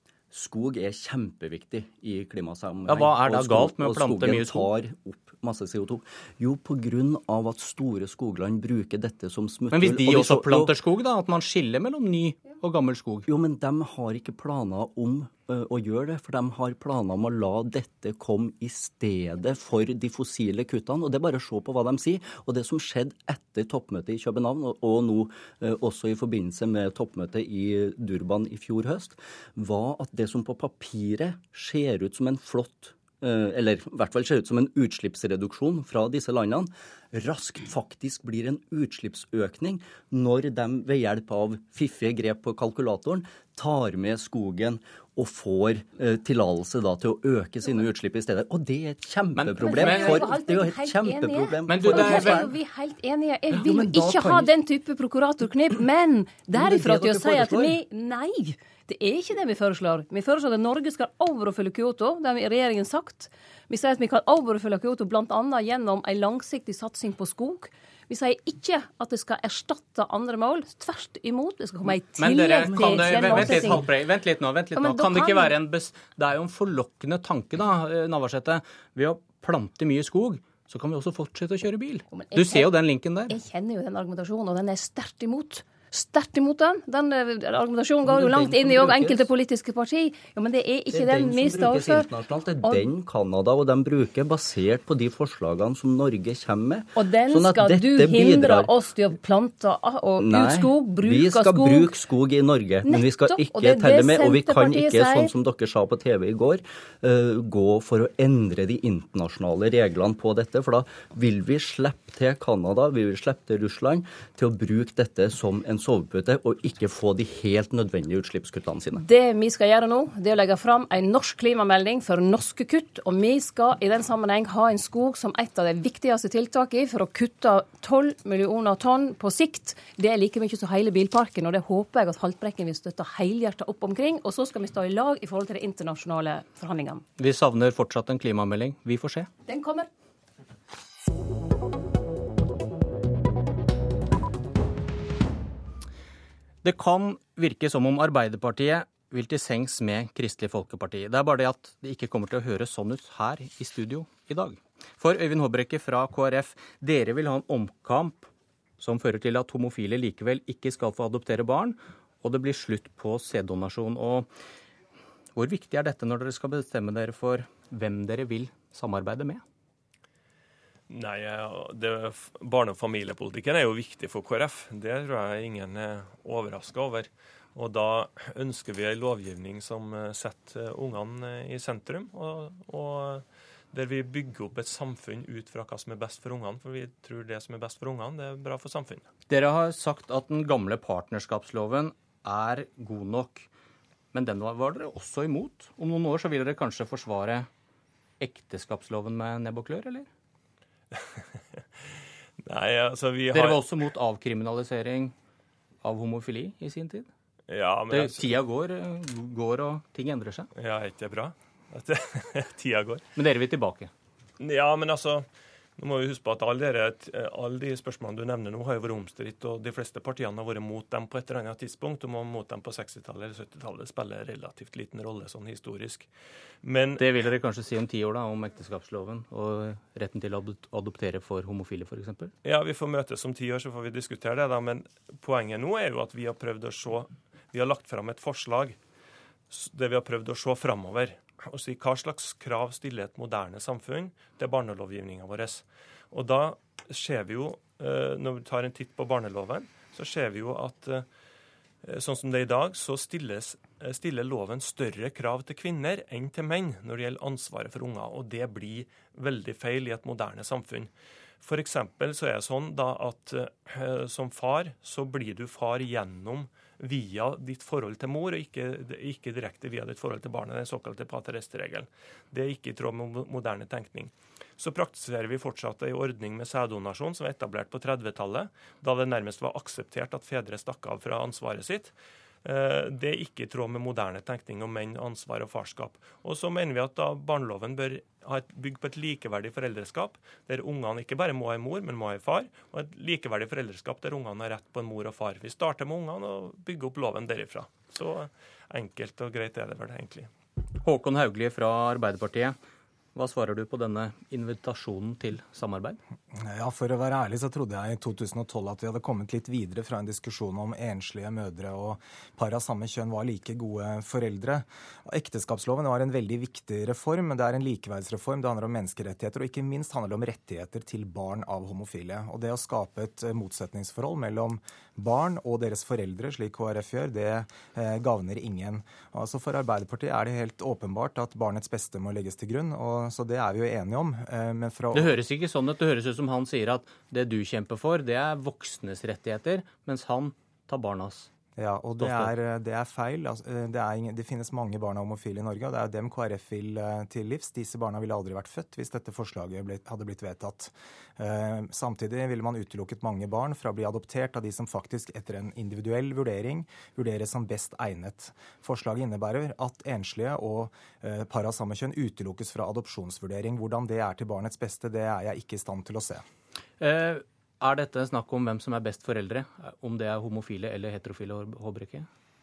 Skog er kjempeviktig i klimasammenheng. Ja, hva er da galt med å plante mye skog? Skogen tar opp masse CO2. Jo, pga. at store skogland bruker dette som smutthull. Men hvis de også planter skog, da? At man skiller mellom ny og gammel skog? Jo, men de har ikke planer om å gjøre det. For de har planer om å la dette komme i stedet for de fossile kuttene. Og det er bare å se på hva de sier. Og det som skjedde etter toppmøtet i København, og, nå uh, også i forbindelse med toppmøtet i Durban i fjor høst, var at det som på papiret ser ut som en flott Eh, eller i hvert fall ser ut som en utslippsreduksjon fra disse landene, raskt faktisk blir en utslippsøkning når de ved hjelp av fiffige grep på kalkulatoren tar med skogen og får eh, tillatelse til å øke sine utslipp i stedet. Og det er et kjempeproblem. Men, for, det er jo et kjempeproblem. Men du, der er vi helt enige. Jeg vil jo ikke ha den type prokuratorknep, men derifra til å si at vi Nei. Det er ikke det vi foreslår. Vi foreslår at Norge skal overoppfylle Kyoto. Det har regjeringen sagt. Vi sier at vi kan overoppfylle Kyoto bl.a. gjennom en langsiktig satsing på skog. Vi sier ikke at det skal erstatte andre mål. Tvert imot. Det skal komme i tillegg til den målsettingen. Vent litt nå. vent litt nå. Kan det ikke være en bes... Det er jo en forlokkende tanke, da, eh, Navarsete. Ved å plante mye skog så kan vi også fortsette å kjøre bil. Du ser jo den linken der. Jeg kjenner jo den argumentasjonen, og den er sterkt imot sterkt imot den. Den eh, argumentasjonen går jo langt inn i enkelte politiske parti. Ja, men det er ikke det er den, den vi står for. Det er den Canada og de bruker, basert på de forslagene som Norge kommer med. Og den sånn skal du hindre bidrar. oss til å plante og Nei, ut skog, bruke skog. Vi skal skog. bruke skog i Norge, men vi skal ikke telle med. Og vi kan ikke, sånn som dere sa på TV i går, uh, gå for å endre de internasjonale reglene på dette. For da vil vi slippe til Canada, vi vil slippe til Russland til å bruke dette som en sovepute og ikke få de helt nødvendige utslippskuttene sine. Det vi skal gjøre nå, det er å legge fram en norsk klimamelding for norske kutt. Og vi skal i den sammenheng ha en skog som et av de viktigste tiltakene for å kutte 12 millioner tonn på sikt. Det er like mye som hele bilparken, og det håper jeg at Haltbrekken vil støtte helhjertet opp omkring. Og så skal vi stå i lag i forhold til de internasjonale forhandlingene. Vi savner fortsatt en klimamelding. Vi får se. Den kommer. Det kan virke som om Arbeiderpartiet vil til sengs med Kristelig Folkeparti. Det er bare det at det ikke kommer til å høres sånn ut her i studio i dag. For Øyvind Håbrekke fra KrF, dere vil ha en omkamp som fører til at homofile likevel ikke skal få adoptere barn, og det blir slutt på sæddonasjon. Og hvor viktig er dette når dere skal bestemme dere for hvem dere vil samarbeide med? Nei, det, Barne- og familiepolitikken er jo viktig for KrF. Det tror jeg ingen er overraska over. Og da ønsker vi en lovgivning som eh, setter ungene i sentrum, og, og der vi bygger opp et samfunn ut fra hva som er best for ungene. For vi tror det som er best for ungene, det er bra for samfunnet. Dere har sagt at den gamle partnerskapsloven er god nok. Men den var dere også imot. Om noen år så vil dere kanskje forsvare ekteskapsloven med nebb og klør, eller? Nei, altså vi har... Dere var også mot avkriminalisering av homofili i sin tid? Ja, men... Det, altså... tida går, går, og ting endrer seg. Ja, er ikke det bra? At tida går. Men dere vil tilbake? Ja, men altså nå må vi huske på at alle, dere, alle de spørsmålene du nevner nå, har jo vært omstridt, og de fleste partiene har vært mot dem på et eller annet tidspunkt. Om man mot dem på 60-tallet eller 70-tallet spiller relativt liten rolle sånn historisk. Men Det vil dere kanskje si om ti år, da, om ekteskapsloven og retten til å adoptere for homofile, f.eks.? Ja, vi får møtes om ti år, så får vi diskutere det. da, Men poenget nå er jo at vi har prøvd å se Vi har lagt fram et forslag det der vi har prøvd å se framover. Og si hva slags krav stiller et moderne samfunn til barnelovgivninga vår. Og da ser vi jo, eh, når vi tar en titt på barneloven, så ser vi jo at eh, Sånn som det er i dag, så stilles, eh, stiller loven større krav til kvinner enn til menn når det gjelder ansvaret for unger, og det blir veldig feil i et moderne samfunn. For så er det sånn da at som far så blir du far gjennom via ditt forhold til mor, og ikke, ikke direkte via ditt forhold til barnet, den såkalte paterest-regelen. Det er ikke i tråd med moderne tenkning. Så praktiserer vi fortsatt ei ordning med sæddonasjon som er etablert på 30-tallet, da det nærmest var akseptert at fedre stakk av fra ansvaret sitt. Eh, Det er ikke i tråd med moderne tenkning om menn, ansvar og farskap. Og så mener vi at da barneloven bør ha et bygg på et likeverdig foreldreskap, der ungene ikke bare må ha en mor, men må ha en far, og et likeverdig foreldreskap der ungene har rett på en mor og far. Vi starter med ungene og bygger opp loven derifra. Så enkelt og greit er det vel egentlig. Håkon Hauglie fra Arbeiderpartiet. Hva svarer du på denne invitasjonen til samarbeid? Ja, For å være ærlig så trodde jeg i 2012 at vi hadde kommet litt videre fra en diskusjon om enslige mødre og par av samme kjønn var like gode foreldre. Ekteskapsloven var en veldig viktig reform. Det er en likeverdsreform. Det handler om menneskerettigheter, og ikke minst handler det om rettigheter til barn av homofile. Og det å skape et motsetningsforhold mellom barn og deres foreldre, slik KrF gjør, det eh, gagner ingen. Altså For Arbeiderpartiet er det helt åpenbart at barnets beste må legges til grunn, og så det er vi jo enige om. Eh, fra Det høres ikke sånn ut. Det høres ut som han sier at det du kjemper for, det er voksnes rettigheter, mens han tar barnas. Ja, og det er, det er feil. Altså, Det, er ingen, det finnes mange barn av homofile i Norge, og det er dem KrF vil eh, til livs. Disse barna ville aldri vært født hvis dette forslaget ble, hadde blitt vedtatt. Eh, Samtidig ville man utelukket mange barn fra å bli adoptert av de som faktisk etter en individuell vurdering vurderes som best egnet. Forslaget innebærer at enslige og eh, par av samme kjønn utelukkes fra adopsjonsvurdering. Hvordan det er til barnets beste, det er jeg ikke i stand til å se. Eh, er dette snakk om hvem som er best foreldre? Om det er homofile eller heterofile, Håbrekke?